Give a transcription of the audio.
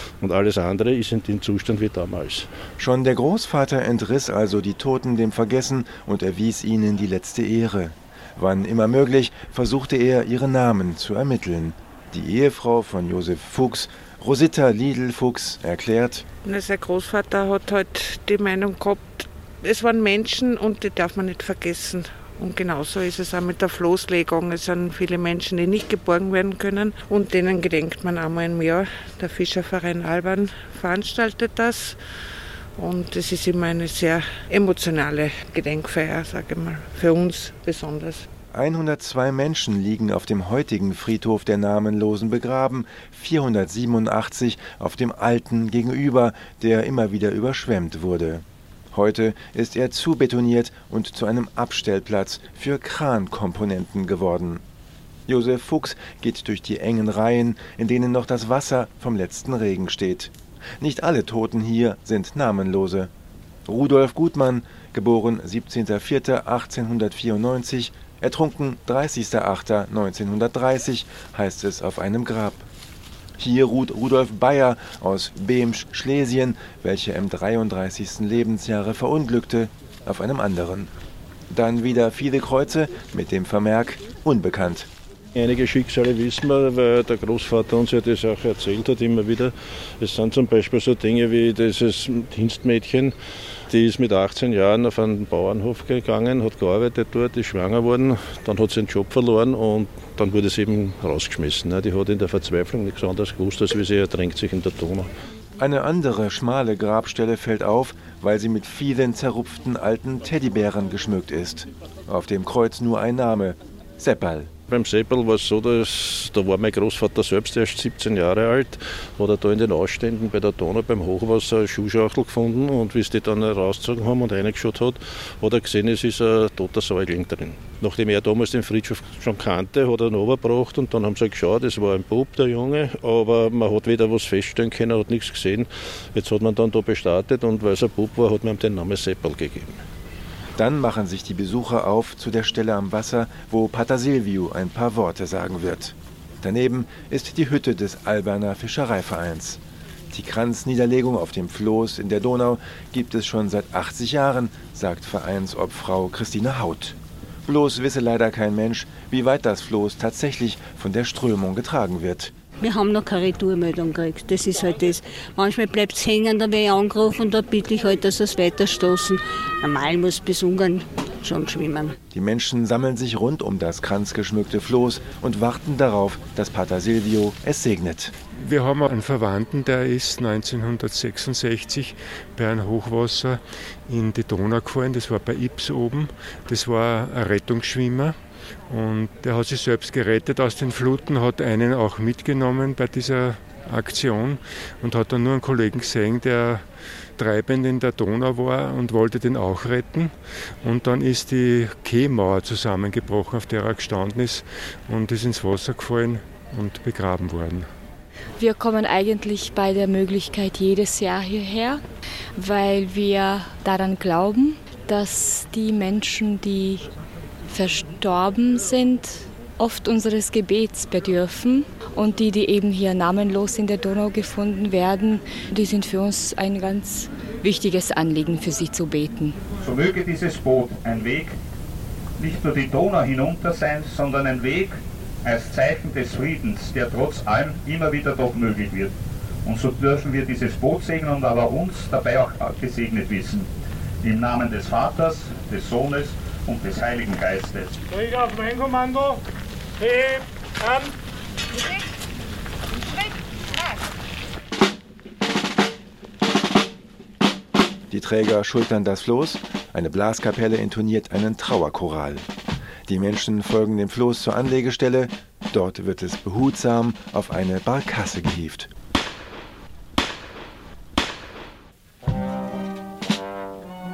Und alles andere ist in dem Zustand wie damals. Schon der Großvater entriss also die Toten dem Vergessen und erwies ihnen die letzte Ehre. Wann immer möglich, versuchte er, ihre Namen zu ermitteln. Die Ehefrau von Josef Fuchs Rosita Lidl-Fuchs erklärt, sein Großvater hat halt die Meinung gehabt, es waren Menschen und die darf man nicht vergessen. Und genauso ist es auch mit der Floßlegung. Es sind viele Menschen, die nicht geborgen werden können und denen gedenkt man einmal im Jahr. Der Fischerverein Alban veranstaltet das. Und es ist immer eine sehr emotionale Gedenkfeier, sage ich mal, für uns besonders. 102 Menschen liegen auf dem heutigen Friedhof der Namenlosen begraben, 487 auf dem alten gegenüber, der immer wieder überschwemmt wurde. Heute ist er zubetoniert und zu einem Abstellplatz für Krankomponenten geworden. Josef Fuchs geht durch die engen Reihen, in denen noch das Wasser vom letzten Regen steht. Nicht alle Toten hier sind Namenlose. Rudolf Gutmann, geboren 17.04.1894, Ertrunken 30.08.1930 heißt es auf einem Grab. Hier ruht Rudolf Bayer aus Behmsch, Schlesien, welcher im 33. Lebensjahre verunglückte, auf einem anderen. Dann wieder viele Kreuze mit dem Vermerk unbekannt. Einige Schicksale wissen wir, weil der Großvater uns ja das auch erzählt hat immer wieder. Es sind zum Beispiel so Dinge wie dieses Dienstmädchen, die ist mit 18 Jahren auf einen Bauernhof gegangen, hat gearbeitet dort, ist schwanger worden, dann hat sie den Job verloren und dann wurde sie eben rausgeschmissen. Die hat in der Verzweiflung nichts anderes gewusst, als wie sie ertränkt sich in der Donau. Eine andere schmale Grabstelle fällt auf, weil sie mit vielen zerrupften alten Teddybären geschmückt ist. Auf dem Kreuz nur ein Name: Seppal. Beim Seppel war es so, dass da war mein Großvater selbst erst 17 Jahre alt, hat er da in den Ausständen bei der Donau beim Hochwasser eine Schuhschachtel gefunden und wie sie die dann rausgezogen haben und reingeschaut hat, hat er gesehen, es ist ein toter Säugling drin. Nachdem er damals den Friedhof schon kannte, hat er ihn runtergebracht und dann haben sie geschaut, es war ein Bub, der Junge, aber man hat weder was feststellen können, hat nichts gesehen. Jetzt hat man dann da bestartet und weil es ein Bub war, hat man ihm den Namen Seppel gegeben. Dann machen sich die Besucher auf zu der Stelle am Wasser, wo Pater Silvio ein paar Worte sagen wird. Daneben ist die Hütte des Alberner Fischereivereins. Die Kranzniederlegung auf dem Floß in der Donau gibt es schon seit 80 Jahren, sagt Vereinsobfrau Christine Haut. Bloß wisse leider kein Mensch, wie weit das Floß tatsächlich von der Strömung getragen wird. Wir haben noch keine Retourmeldung gekriegt. Das ist halt das. Manchmal bleibt es hängen, da werde ich angerufen und da bitte ich halt, dass es weiterstoßen. Normal muss bis Ungarn schon schwimmen. Die Menschen sammeln sich rund um das kranzgeschmückte Floß und warten darauf, dass Pater Silvio es segnet. Wir haben einen Verwandten, der ist 1966 bei einem Hochwasser in die Donau gefallen. Das war bei Ips oben. Das war ein Rettungsschwimmer. Und der hat sich selbst gerettet aus den Fluten, hat einen auch mitgenommen bei dieser Aktion und hat dann nur einen Kollegen gesehen, der treibend in der Donau war und wollte den auch retten. Und dann ist die Kehlmauer zusammengebrochen, auf der er gestanden ist und ist ins Wasser gefallen und begraben worden. Wir kommen eigentlich bei der Möglichkeit jedes Jahr hierher, weil wir daran glauben, dass die Menschen, die verstorben sind, oft unseres Gebets bedürfen. Und die, die eben hier namenlos in der Donau gefunden werden, die sind für uns ein ganz wichtiges Anliegen, für sie zu beten. So möge dieses Boot ein Weg nicht nur die Donau hinunter sein, sondern ein Weg als Zeichen des Friedens, der trotz allem immer wieder doch möglich wird. Und so dürfen wir dieses Boot segnen und aber uns dabei auch gesegnet wissen. Im Namen des Vaters, des Sohnes und des Heiligen Geistes. Träger auf mein Kommando. Heb an. Die Träger schultern das Floß, eine Blaskapelle intoniert einen Trauerchoral. Die Menschen folgen dem Floß zur Anlegestelle, dort wird es behutsam auf eine Barkasse gehievt.